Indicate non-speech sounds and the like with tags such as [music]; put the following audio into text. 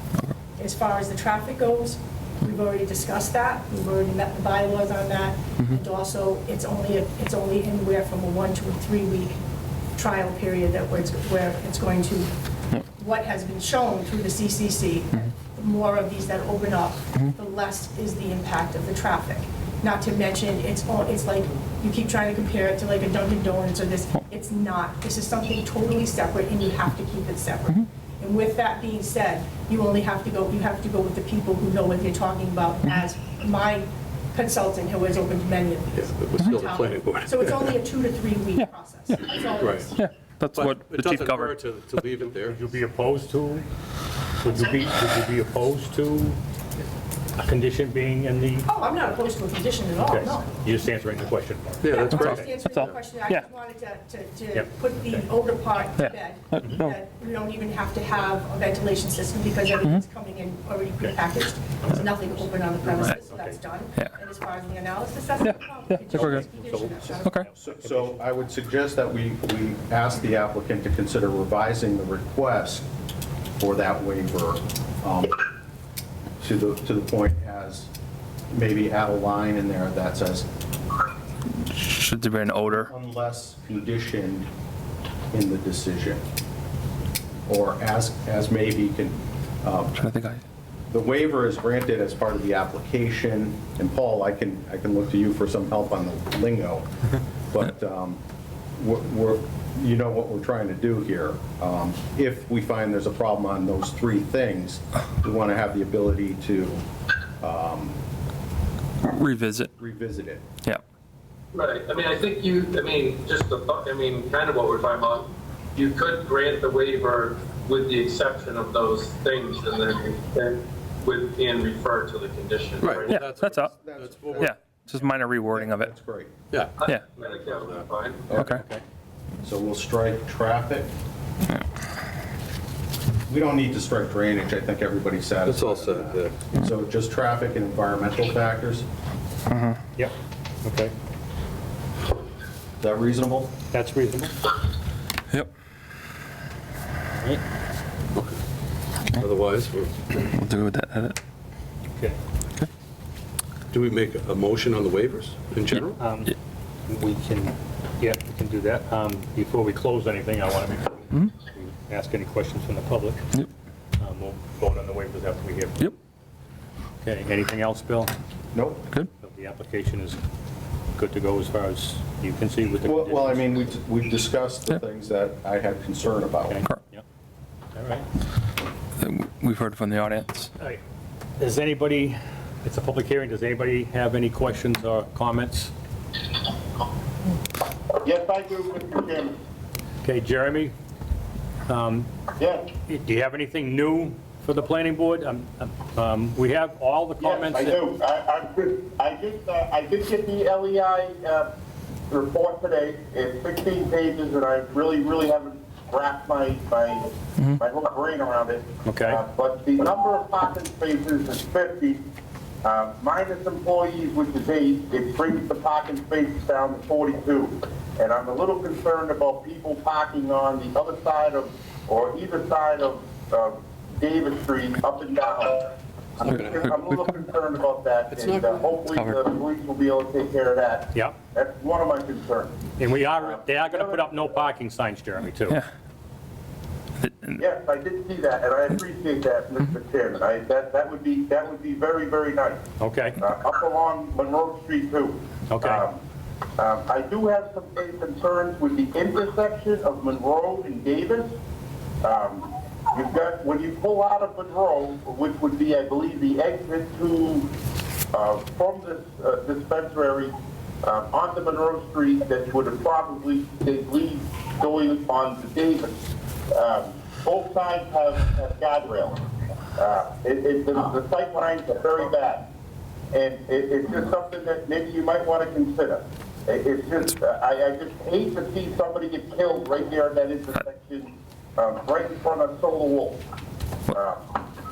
As far as the traffic goes, we've already discussed that. We've already met the bylaws on that. And also, it's only, it's only anywhere from a one to a three-week trial period that where it's, where it's going to, what has been shown through the CCC, the more of these that open up, the less is the impact of the traffic. Not to mention, it's all, it's like, you keep trying to compare it to like a Dunkin' Donuts or this, it's not. This is something totally separate, and you have to keep it separate. Mm-hmm. And with that being said, you only have to go, you have to go with the people who know what they're talking about, Mm-hmm. as my consultant who has opened many of these. Yeah, but we're still the planning board. So it's only a two to three Yeah, week process. That's all it is. Right. Yeah, that's [laughs] But what the it chief doesn't covered. hurt to, to leave it there. Would you be opposed to, would you be, would you be opposed to a condition being in the, Oh, I'm not opposed to a condition at all, okay, no. you just answering the question. Yeah, that's Just great. answering That's all. the question, I Yeah. just wanted to, to, to Yep. put the older part to Yeah. bed. Uh, no. Mm-hmm. That we don't even have to have a ventilation system because everything's coming in already prepackaged. There's nothing open on the premises, so that's done. Yeah. And as far as the analysis, that's no problem. yeah, I think we're It's just a condition, that's all. Okay, So- So I would suggest that we, we ask the applicant to consider revising the request for that waiver um, to the, to the point as maybe add a line in there that says should there be an odor? unless conditioned in the decision. Or as, as maybe can, um, I think I, the waiver is granted as part of the application, and Paul, I can, I can look to you for some help on the [laughs] lingo, but um, we're, we're- you know what we're trying to do here. Um, If we find there's a problem on those three things, we want to have the ability to revisit, revisit it. yeah. Right, I mean, I think you, I mean, just the, bu- I mean, kind of what we're talking about, you could grant the waiver with the exception of those things and then, then with, and refer to the condition. Right. Yeah, That's- that's all, That's what we're- yeah, just minor rewording of it, That's great. Yeah, yeah, I think that would be fine. okay. So we'll strike traffic. We don't need to strike drainage, I think everybody's satisfied. that's all on said, that. yeah. So just traffic and environmental factors, is Yep, okay, that reasonable? that's reasonable. Yep, All right, Otherwise, we're- we'll do with that edit. Okay. do we make a motion on the waivers in general? Um, We can, yeah, we can do that. Um, Before we close anything, I want to make sure we ask any questions from the public. Hmm? Yep. Um, We'll vote on the waivers after we hear. from- Yep, Okay, anything else, Bill? Nope. good, The application is good to go as far as you can see with the. Well, well, I conditions. mean, we we discussed the Yep. things that I had concern about. Okay, Correct. yep. All right. Then we've heard from the audience. All right. Does anybody, it's a public hearing, does anybody have any questions or comments? Yes, I do, Mr. Chairman. Okay, Jeremy, Yes, do you have anything new for the planning board? Um, um, We have all the yes, comments. I that- do. I, I, did- I did, uh, I did get the LEI, uh, report today. It's sixteen pages and I really, really haven't wrapped my, my, my whole brain around it. Mm-hmm. Okay. Uh, But the number of parking spaces is fifty, uh, minus employees, which is eight, it brings the parking spaces down to forty-two. And I'm a little concerned about people parking on the other side of, or either side of, uh, Davis Street, up and down. I'm I'm a little concerned about that, and uh, hopefully the police will be able to take care of that. Yep. That's one of my concerns. And we are, they are going to put up no parking signs, Jeremy, too. Yeah. Yes, I did see that, and I appreciate that, Mr. Chairman. I, that, that would be, that would be very, very nice. Okay, Uh, Up along Monroe Street too. Okay. Um, um, I do have some big concerns with the intersection of Monroe and Davis. Um, You've got, when you pull out of Monroe, which would be, I believe, the exit to, uh, from this uh, dispensary uh, onto Monroe Street, that would have probably, they lead going on to Davis. Um, Both sides have have guardrails. Uh, It, it, the the sight lines are very bad. And it, it's just something that maybe you might want to consider. It- It's just, I, I just hate to see somebody get killed right there in that intersection, um, right in front of Solar Wolf. Um,